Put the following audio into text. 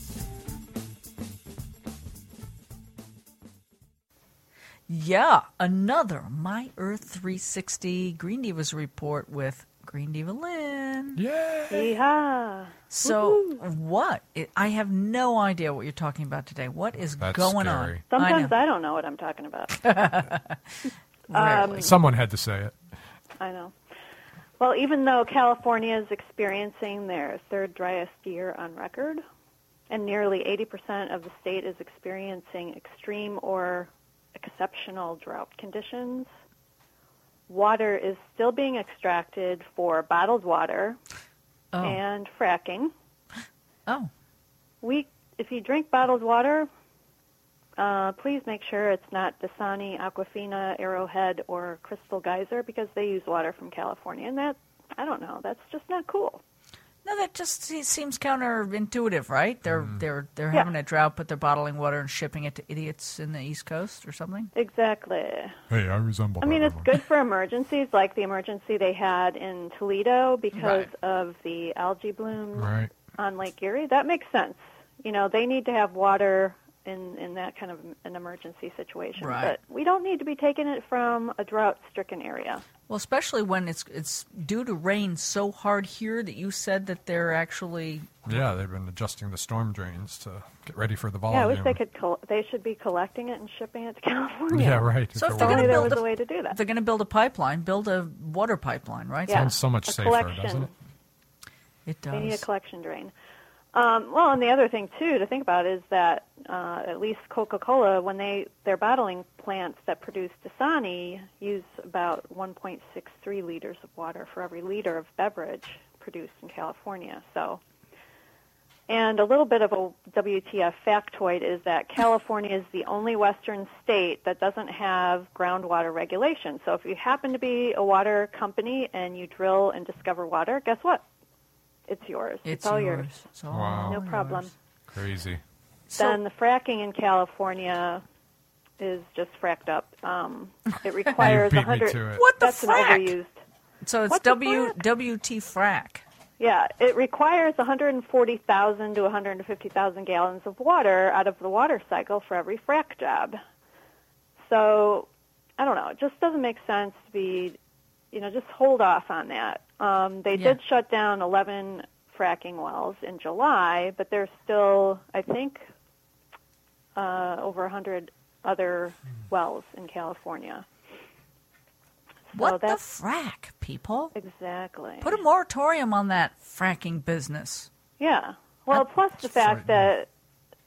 Yeah, another My Earth 360 Green Divas report with Green Diva Lynn. Yeah. Yeehaw. So what? It, I have no idea what you're talking about today. What is That's going scary. on? Sometimes I I, don't know what I'm talking about. know, rarely. Someone had to say it. I know. Well, even though California is experiencing their third driest year on record, and nearly 80% of the state is experiencing extreme or exceptional drought conditions, water is still being extracted for bottled water Oh. and fracking. oh, We, if you drink bottled water, uh, please make sure it's not Dasani, Aquafina, Arrowhead, or Crystal Geyser because they use water from California, and that I don't know. That's just not cool. no, that just se- seems counterintuitive, right? They're they're they're Yeah. having a drought, but they're bottling water and shipping it to idiots in the East Coast or something. Exactly. Hey, I resemble. I mean, that it's one. good for emergencies like the emergency they had in Toledo because Right. of the algae bloom Right. on Lake Erie. That makes sense. You know, they need to have water in in that kind of an emergency situation, Right. but we don't need to be taking it from a drought-stricken area. Well, especially when it's it's due to rain so hard here that you said that they're actually Yeah, they've been adjusting the storm drains to get ready for the Yeah, I volume. wish they could. Col- they should be collecting it and shipping it to California. Yeah, right. So if it they're were- going Only to there build was a a way to do that. They're going to build a pipeline, build a water pipeline, right? Yeah. Sounds so much A safer, collection. doesn't it? It does. They need a collection drain. Um, well, and the other thing too to think about is that uh, at least Coca-Cola, when they their bottling plants that produce Dasani use about 1.63 liters of water for every liter of beverage produced in California. So, and a little bit of a WTF factoid is that California is the only Western state that doesn't have groundwater regulation. So, if you happen to be a water company and you drill and discover water, guess what? It's yours. it's, all yours. It's all Wow. No yours. problem. Crazy. So- then the fracking in California is just fracked up. Um, it requires you a beat me 100. to it. What the That's an frack? overused. So it's What the W frack? W T frack. Yeah, it requires 140,000 to 150,000 gallons of water out of the water cycle for every frack job. So, I don't know. It just doesn't make sense to be, you know, just hold off on that. Um, they Yeah. did shut down 11 fracking wells in July, but there's still, I think, uh, over 100 other Hmm. wells in California. What the Oh, that's- frack, people? Exactly. Put a moratorium on that fracking business. Yeah. Well, plus the fact that